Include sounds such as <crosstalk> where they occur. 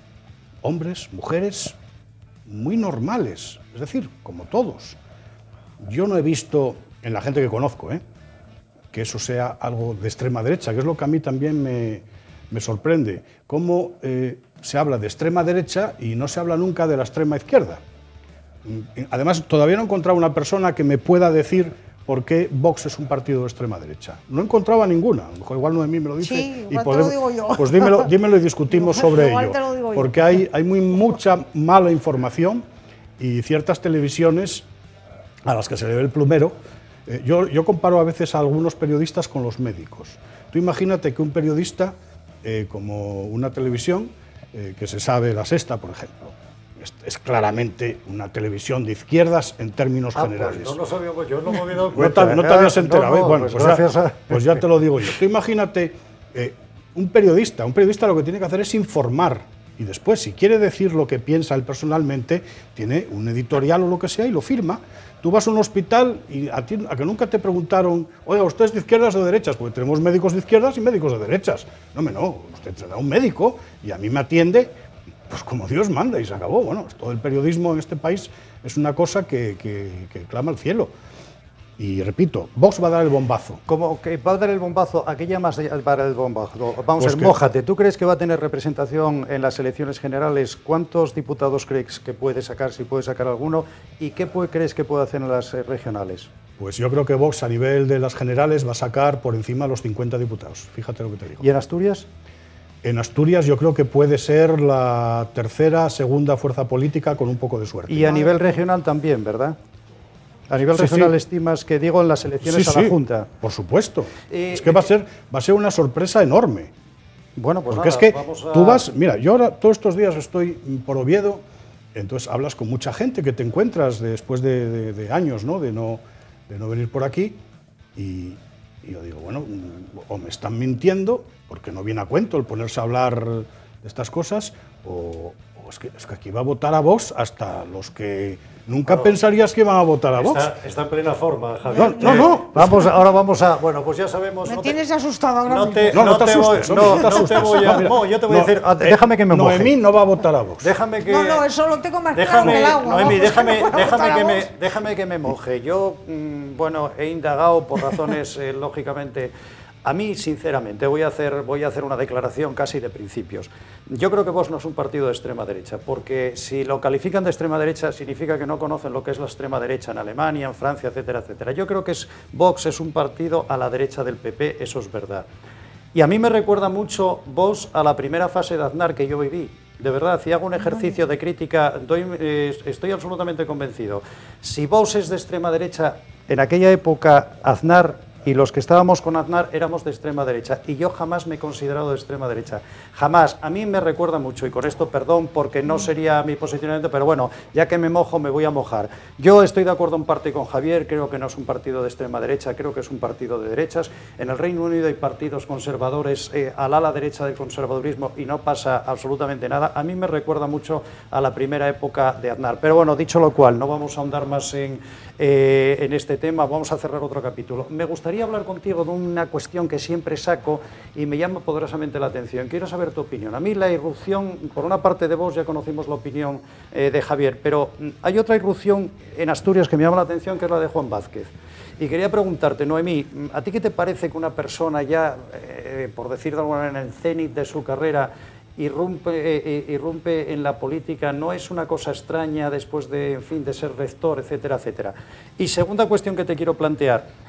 hombres, mujeres, muy normales, es decir, como todos. Yo no he visto en la gente que conozco ¿eh? que eso sea algo de extrema derecha, que es lo que a mí también me, sorprende, cómo eh, se habla de extrema derecha y no se habla nunca de la extrema izquierda. Además, todavía no he encontrado una persona que me pueda decir por qué Vox es un partido de extrema derecha. No he encontrado ninguna, a lo mejor igual no de mí me lo dice. Sí, y podemos, te lo digo yo. Pues dímelo, dímelo y discutimos <laughs> sobre ello. Porque hay, hay muy, mucha mala información y ciertas televisiones a las que se le ve el plumero. Eh, yo, yo, comparo a veces a algunos periodistas con los médicos. Tú imagínate que un periodista, eh, como una televisión, eh, que se sabe la sexta, por ejemplo, es, claramente una televisión de izquierdas en términos ah, pues generales. no lo sabíamos, yo no me había dado cuenta. No te, no habías enterado, bueno, pues, pues, ya, pues, ya, te lo digo yo. Tú imagínate un periodista, un periodista lo que tiene que hacer es informar y después, si quiere decir lo que piensa él personalmente, tiene un editorial o lo que sea y lo firma. Tú vas a un hospital y a, que nunca te preguntaron, oiga, ¿usted es de izquierdas o de derechas? Porque tenemos médicos de izquierdas y médicos de derechas. No, me no, usted da un médico y a mí me atiende pues como Dios manda y se acabó. Bueno, todo el periodismo en este país es una cosa que, que clama al cielo. Y repito, Vox va a dar el bombazo. Como que va a dar el bombazo, ¿a qué llamas para el bombazo? Vamos, pues mójate. ¿Tú crees que va a tener representación en las elecciones generales? ¿Cuántos diputados crees que puede sacar, si puede sacar alguno? ¿Y qué crees que puede hacer en las eh, regionales? Pues yo creo que Vox a nivel de las generales va a sacar por encima los 50 diputados. Fíjate lo que te digo. ¿Y en Asturias? En Asturias yo creo que puede ser la tercera, segunda fuerza política con un poco de suerte. Y a nivel regional también, ¿verdad? A nivel regional estimas que digo en las elecciones a la Junta. Por supuesto. Eh, es que va a ser va a ser una sorpresa enorme. Bueno, pues Porque es que tú vas, mira, yo ahora todos estos días estoy por Oviedo, entonces hablas con mucha gente que te encuentras después de, años, ¿no? De no de no venir por aquí y, yo digo, bueno, o me están mintiendo porque no viene a cuento el ponerse a hablar de estas cosas o, es que, es que aquí va a votar a vos hasta los que Nunca pensarías que iban a votar a Vox. Está, en plena forma, Javier. No, no, Vamos, ahora vamos a. Bueno, pues ya sabemos. Me tienes asustado ahora no te, no, no, te, asustes, no, no te voy a. No, yo te voy a decir. Eh, déjame que me moje. Noemí no va a votar a Vox. Déjame que. No, no, eso lo tengo más déjame, claro que el agua. Noemí, <laughs> déjame, déjame, que me, déjame que me moje. Yo, mm, bueno, he indagado por razones, eh, lógicamente a mí, sinceramente, voy a, hacer, voy a hacer una declaración casi de principios. Yo creo que Vox no es un partido de extrema derecha, porque si lo califican de extrema derecha significa que no conocen lo que es la extrema derecha en Alemania, en Francia, etcétera, etcétera. Yo creo que es, Vox es un partido a la derecha del PP, eso es verdad. Y a mí me recuerda mucho Vox a la primera fase de Aznar que yo viví. De verdad, si hago un ejercicio de crítica, eh, estoy absolutamente convencido. Si Vox es de extrema derecha, en aquella época Aznar y los que estábamos con Aznar éramos de extrema derecha y yo jamás me he considerado de extrema derecha, jamás. A mí me recuerda mucho y con esto perdón porque no sería mi posicionamiento, pero bueno, ya que me mojo me voy a mojar. Yo estoy de acuerdo en parte con Javier, creo que no es un partido de extrema derecha, creo que es un partido de derechas. En el Reino Unido hay partidos conservadores eh, al ala derecha del conservadurismo y no pasa absolutamente nada. A mí me recuerda mucho a la primera época de Aznar. Pero bueno, dicho lo cual, no vamos a ahondar más en, eh, en este tema, vamos a cerrar otro capítulo. Me gustaría hablar contigo de una cuestión que siempre saco y me llama poderosamente la atención. Quiero saber tu opinión. A mí la irrupción, por una parte de vos ya conocimos la opinión eh, de Javier, pero mm, hay otra irrupción en Asturias que me llama la atención, que es la de Juan Vázquez. Y quería preguntarte, Noemí, mm, ¿a ti qué te parece que una persona ya, eh, por decir de alguna manera, en el cenit de su carrera, irrumpe, eh, eh, irrumpe en la política no es una cosa extraña después de, en fin, de ser rector, etcétera, etcétera. Y segunda cuestión que te quiero plantear,